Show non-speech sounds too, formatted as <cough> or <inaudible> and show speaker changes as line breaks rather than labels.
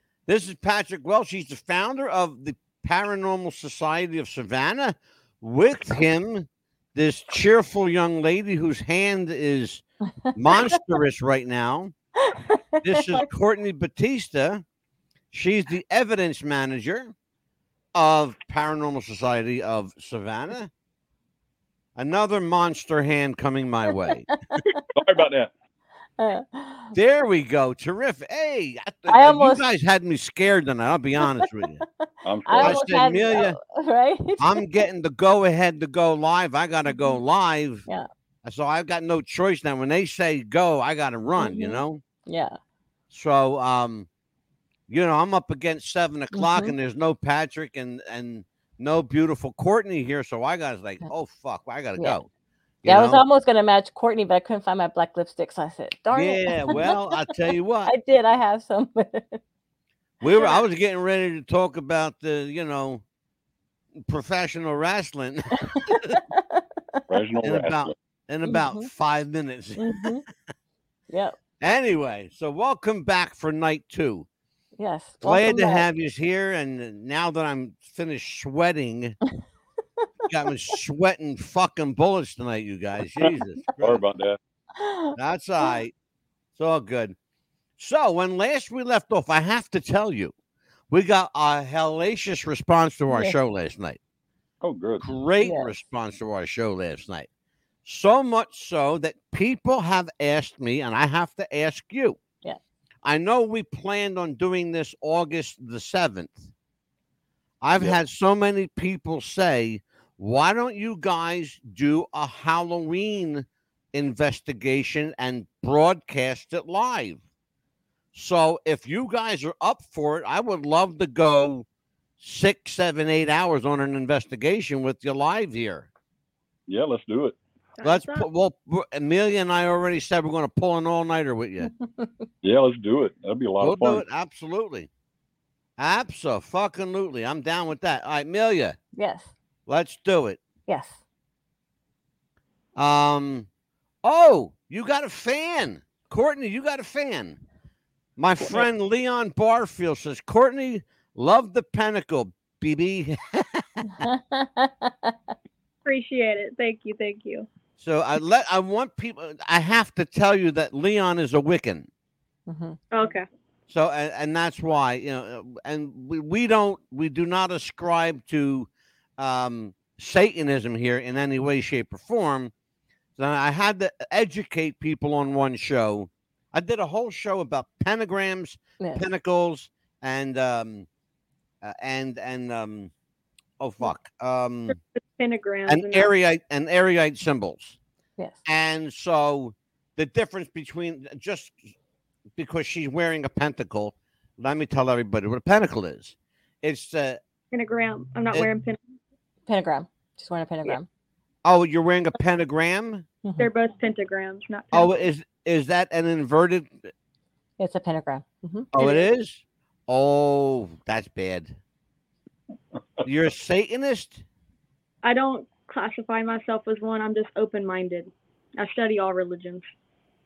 This is Patrick Welch. He's the founder of the Paranormal Society of Savannah. With him, this cheerful young lady whose hand is <laughs> monstrous right now. This is Courtney Batista. She's the evidence manager of Paranormal Society of Savannah. Another monster hand coming my way. <laughs>
Sorry about that.
Uh, <laughs>
There we go. Terrific. Hey, I, th-
I
you
almost-
guys had me scared tonight. I'll be honest with you. <laughs>
I'm
I
I
almost
said,
had
Amelia,
uh, <laughs> right.
I'm getting the go ahead to go live. I got to go live.
Yeah.
So I've got no choice now. When they say go, I got to run, you
Mhm.
know?
yeah.
So, um, you know, I'm up against seven o'clock
Mhm.
and there's no Patrick and, and no beautiful Courtney here. So I got like, oh, fuck, I got to
Yeah.
go. You
Yeah, I was almost gonna match Courtney, but I couldn't find my black lipstick, so I said, "Darn it!"
Yeah, well, I'll tell you <laughs> what.
I did. I have some.
We were. I <laughs> was getting ready to talk about the, you know, professional wrestling
Reginald
in
Wrestler.
about in about
Mhm.
five minutes.
Mhm. <laughs> Yep.
Anyway, so welcome back for night two.
Yes.
Glad to
back.
have you here. And now that I'm finished sweating, got me sweating fucking bullets tonight, you guys. Jesus, <laughs>
Sorry about that.
that's all right. It's all good. So when last we left off, I have to tell you, we got a hellacious response to our
Yeah.
show last night.
Oh, good.
great
Yes.
response to our show last night. So much so that people have asked me, and I have to ask you.
Yeah.
I know we planned on doing this August the 7th. I've
Yep.
had so many people say, why don't you guys do a Halloween investigation and broadcast it live? So if you guys are up for it, I would love to go six, seven, eight hours on an investigation with you live here.
Yeah, let's do it.
Let's put, well, Amelia and I already said we're going to pull an all nighter with you. <laughs>
Yeah, let's do it. That'd be a lot
We'll
of
do
fun.
it. Absolutely. Absolutely. I'm down with that. All right, Amelia,
yes.
Let's do it.
Yes.
Um, oh, you got a fan. Courtney, you got a fan. My friend Leon Barfield says, Courtney, love the Pinnacle, BB. <laughs>
Appreciate it. Thank you. Thank you.
so I let I want people I have to tell you that Leon is a Wiccan.
hmm
Okay.
So and, and that's why, you know, and we, we don't we do not ascribe to um Satanism here in any way, shape, or form. So I had to educate people on one show. I did a whole show about pentagrams,
Yes.
pentacles, and um uh, and and um oh fuck. Um
Pentagrams.
and
and
and erudite symbols.
Yes.
And so the difference between just because she's wearing a pentacle, let me tell everybody what a pentacle is. It's a
Pentagram. I'm not
it-
wearing pen.
Pentagram. She's wearing a pentagram.
Oh, you're wearing a pentagram.
Mhm.
They're both pentagrams, not
Oh, is is that an inverted?
It's a pentagram. hmm
Oh,
It
it is. Oh, that's bad. You're a Satanist.
I don't classify myself as one. I'm just open-minded. I study all religions.